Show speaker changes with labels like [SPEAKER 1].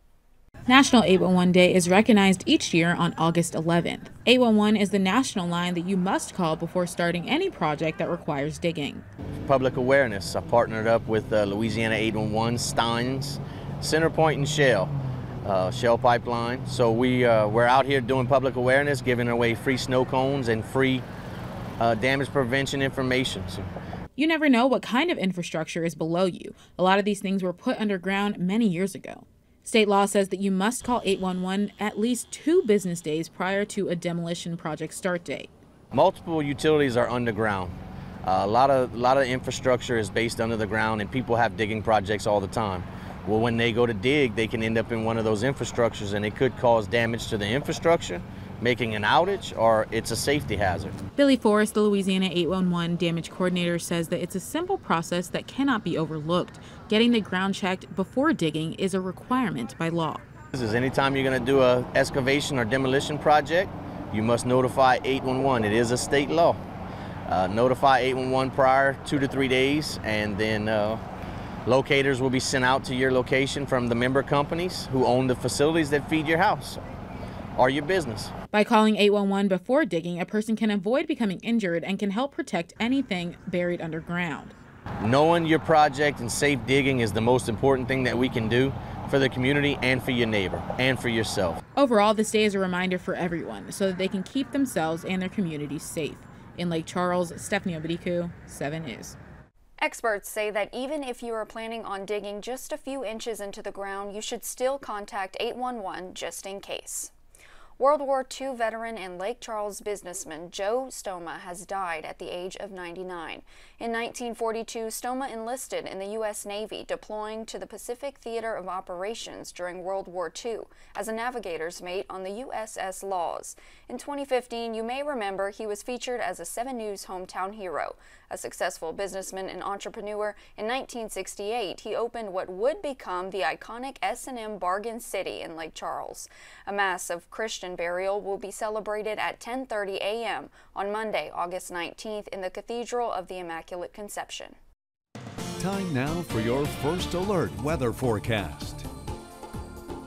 [SPEAKER 1] National 811 Day is recognized each year on August 11th. 811 is the national line that you must call before starting any project that requires digging.
[SPEAKER 2] Public awareness. I partnered up with uh, Louisiana 811, Steins, Centerpoint, and Shell. Uh, Shell Pipeline. So we, uh, we're out here doing public awareness, giving away free snow cones and free uh, damage prevention information. So
[SPEAKER 1] you never know what kind of infrastructure is below you. A lot of these things were put underground many years ago. State law says that you must call 811 at least two business days prior to a demolition project start date.
[SPEAKER 2] Multiple utilities are underground. Uh, a lot of a lot of infrastructure is based under the ground, and people have digging projects all the time. Well, when they go to dig, they can end up in one of those infrastructures, and it could cause damage to the infrastructure making an outage or it's a safety hazard.
[SPEAKER 1] Billy Forrest, the Louisiana 811 damage coordinator, says that it's a simple process that cannot be overlooked. Getting the ground checked before digging is a requirement by law.
[SPEAKER 2] This is anytime you're going to do a excavation or demolition project, you must notify 811. It is a state law. Uh, notify 811 prior two to three days, and then uh, locators will be sent out to your location from the member companies who own the facilities that feed your house or your business.
[SPEAKER 1] By calling 811 before digging, a person can avoid becoming injured and can help protect anything buried underground.
[SPEAKER 2] Knowing your project and safe digging is the most important thing that we can do for the community and for your neighbor and for yourself.
[SPEAKER 1] Overall, this day is a reminder for everyone so that they can keep themselves and their communities safe. In Lake Charles, Stephanie Obadiku, 7 News.
[SPEAKER 3] Experts say that even if you are planning on digging just a few inches into the ground, you should still contact 811 just in case. World War II veteran and Lake Charles businessman Joe Stoma has died at the age of 99. In 1942, Stoma enlisted in the U.S. Navy, deploying to the Pacific Theater of Operations during World War II as a navigator's mate on the USS Laws. In 2015, you may remember he was featured as a 7 News hometown hero. A successful businessman and entrepreneur, in 1968, he opened what would become the iconic S&M Bargain City in Lake Charles. A mass of Christian burial will be celebrated at 10:30 a.m. on Monday, August 19th in the Cathedral of the Immaculate Conception.
[SPEAKER 4] Time now for your first alert weather forecast.